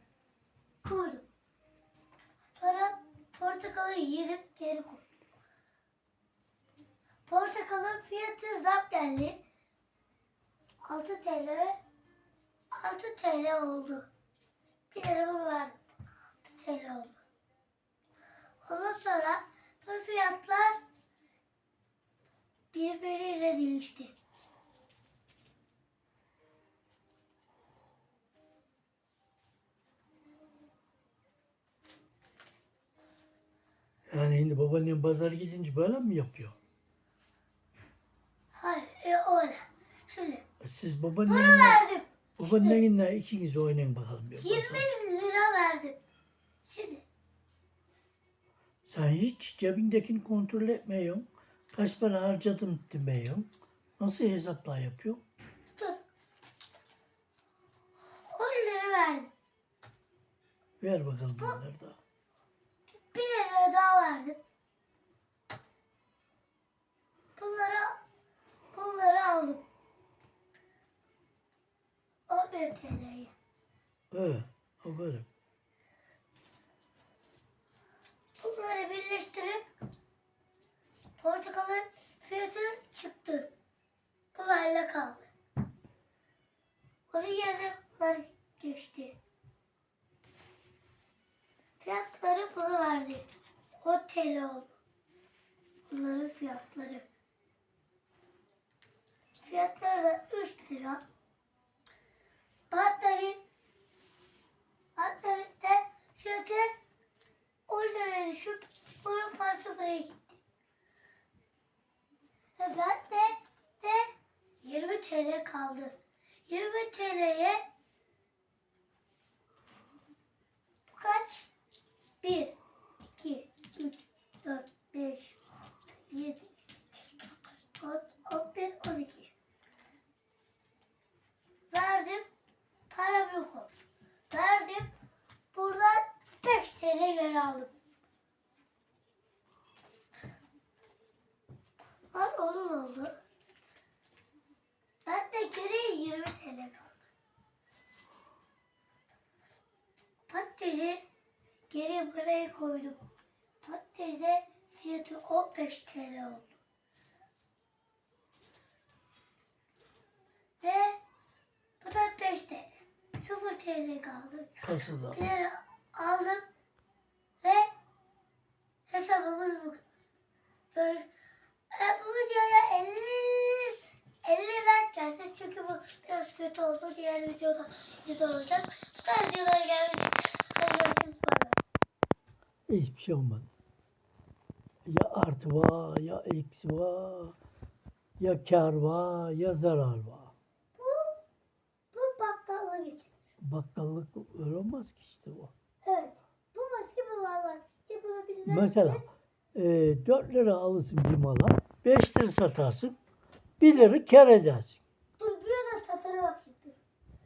Koydum. Sonra portakalı yedim geri koydum. Portakalın fiyatı zam geldi. 6 TL 6 TL oldu. 1 lira verdim. 6 TL oldu. Ondan sonra bu fiyatlar birbiriyle değişti. Yani şimdi babaannen pazar gidince böyle mi yapıyor? Hayır, e, öyle. Şimdi E Siz para babaannenle, verdim. babaannenle ikiniz oynayın bakalım. Bir 20 pazar. lira verdim. Şimdi Sen hiç cebindekini kontrol etmiyorsun. Kaç para harcadım demiyorsun. Nasıl hesaplar yapıyor? dur. 10 lira verdim. Ver bakalım bunları da. 1 lira daha verdim. Bunları bunları aldım. 11 TL'ye. Evet. O böyle. Bunları birleştirip portakalın fiyatı çıktı. Bu böyle kaldı. Yerine bunlar geçti. Fiyatları bunu verdi. O TL oldu. Bunların fiyatları. Fiyatları da 3 lira. Batteri Batteri de fiyatı 10 liraya düşüp bunun parası buraya gitti. Ve de, de 20 TL kaldı. 20 TL'ye bu kaç? 1, 2, 3, 4, 5, 7, 10, 11, 12. Verdim. Param yok oldu. Verdim. Buradan 5 TL geri aldım. Lan onun oldu. Ben de geriye 20 TL kaldı. Patatesi koydum. Patatesi fiyatı 15 TL oldu. Ve bu da 5 TL. 0 TL kaldı. Bir lira aldım ve hesabımız bu. Gör, e, bu videoya 50 50 like gelsin çünkü bu biraz kötü oldu. Diğer videoda video olacak. Bu tarz videolar gelmesin. Hiçbir şey olmadı. Ya artı var, ya eksi var, ya kar var, ya zarar var. Bu, bu bakkala geçir. Bakkallık öyle olmaz ki işte o. Evet. Bu maske mi var var? İşte bunu bilmem. Mesela e, 4 lira alırsın bir mala, 5 lira satarsın, 1 lira kar edersin.